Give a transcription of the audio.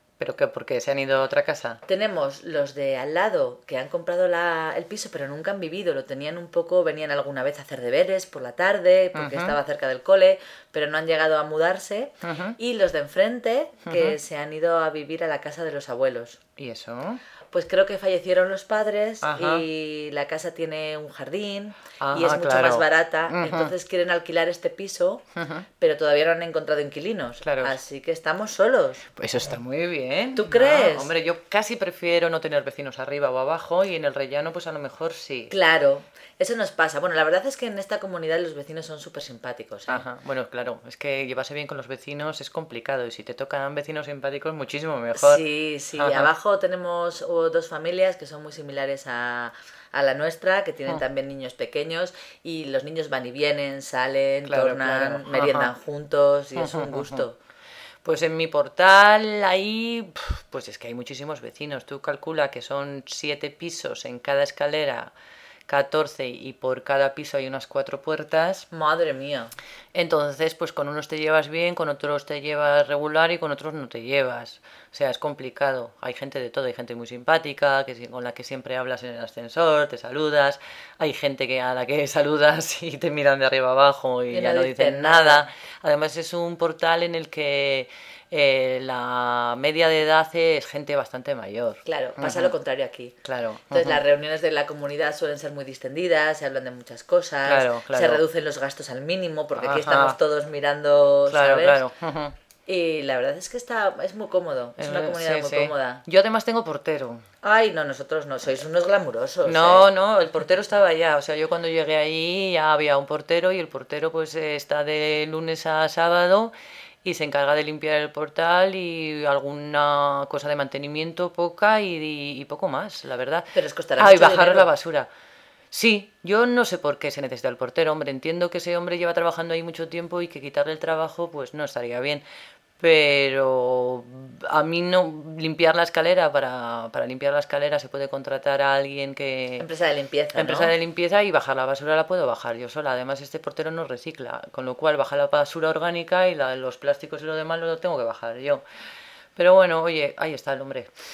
pero que porque se han ido a otra casa. Tenemos los de al lado que han comprado la- el piso pero nunca han vivido. Lo tenían un poco, venían alguna vez a hacer deberes por la tarde porque Ujú. estaba cerca del cole, pero no han llegado a mudarse. Ujú. Y los de enfrente que Ujú. se han ido a vivir a la casa de los abuelos. ¿Y eso? Pues creo que fallecieron los padres Ajá. y la casa tiene un jardín Ah, y es mucho claro. más barata. Ujú. Entonces quieren alquilar este piso, Ujú. pero todavía no han encontrado inquilinos. Claro. Así que estamos solos. Pues eso está muy bien. ¿Tú No, crees? hombre, yo casi prefiero no tener vecinos arriba o abajo y en el rellano pues a lo mejor sí. Claro, eso nos pasa. Bueno, la verdad es que en esta comunidad los vecinos son súper simpáticos. ¿eh? Ajá. Bueno, claro, es que llevarse bien con los vecinos es complicado y si te tocan vecinos simpáticos muchísimo mejor. Sí, sí. Ajá. Abajo tenemos oh, dos familias que son muy similares a, a la nuestra, que tienen Ah. también niños pequeños y los niños van y vienen, salen, Claro, tornan, claro. Ajá. meriendan juntos y es Ajá, un ajá. gusto. Pues en mi portal ahí, pf, pues es que hay muchísimos vecinos. Tú calcula que son siete pisos en cada escalera, 14 y por cada piso hay unas cuatro puertas. Madre mía. Entonces, pues con unos te llevas bien, con otros te llevas regular y con otros no te llevas. O sea, es complicado. Hay gente de todo, hay gente muy simpática, que si- con la que siempre hablas en el ascensor, te saludas. Hay gente que a la que saludas y te miran de arriba abajo y, Y ya no no dicen dicen nada. Además, es un portal en el que eh, la media de edad es gente bastante mayor. Claro, pasa lo contrario aquí. Claro. Entonces ujú. las reuniones de la comunidad suelen ser muy distendidas, se hablan de muchas cosas, Claro, claro. se reducen los gastos al mínimo, porque aquí Ajá. estamos todos mirando, Claro, ¿sabes? claro. ujú. Y la verdad es que está, es muy cómodo, es una Eh, comunidad sí, muy sí. cómoda. Yo además tengo portero. Ay, no, nosotros no, sois unos glamurosos. No, ¿eh? no, el portero estaba ya. O sea, yo cuando llegué ahí ya había un portero y el portero pues eh, está de lunes a sábado y se encarga de limpiar el portal y alguna cosa de mantenimiento poca y, y- y poco más, la verdad. Pero os costará Ah, y mucho bajar este dinero. la basura. Sí, yo no sé por qué se necesita el portero, hombre. Entiendo que ese hombre lleva trabajando ahí mucho tiempo y que quitarle el trabajo pues no estaría bien. Pero a mí no limpiar la escalera, para, para limpiar la escalera se puede contratar a alguien que... Empresa de limpieza. La empresa ¿no? de limpieza y bajar la basura la puedo bajar yo sola. Además, este portero no recicla, con lo cual baja la basura orgánica y la- los plásticos y lo demás lo tengo que bajar yo. Pero bueno, oye, ahí está el hombre.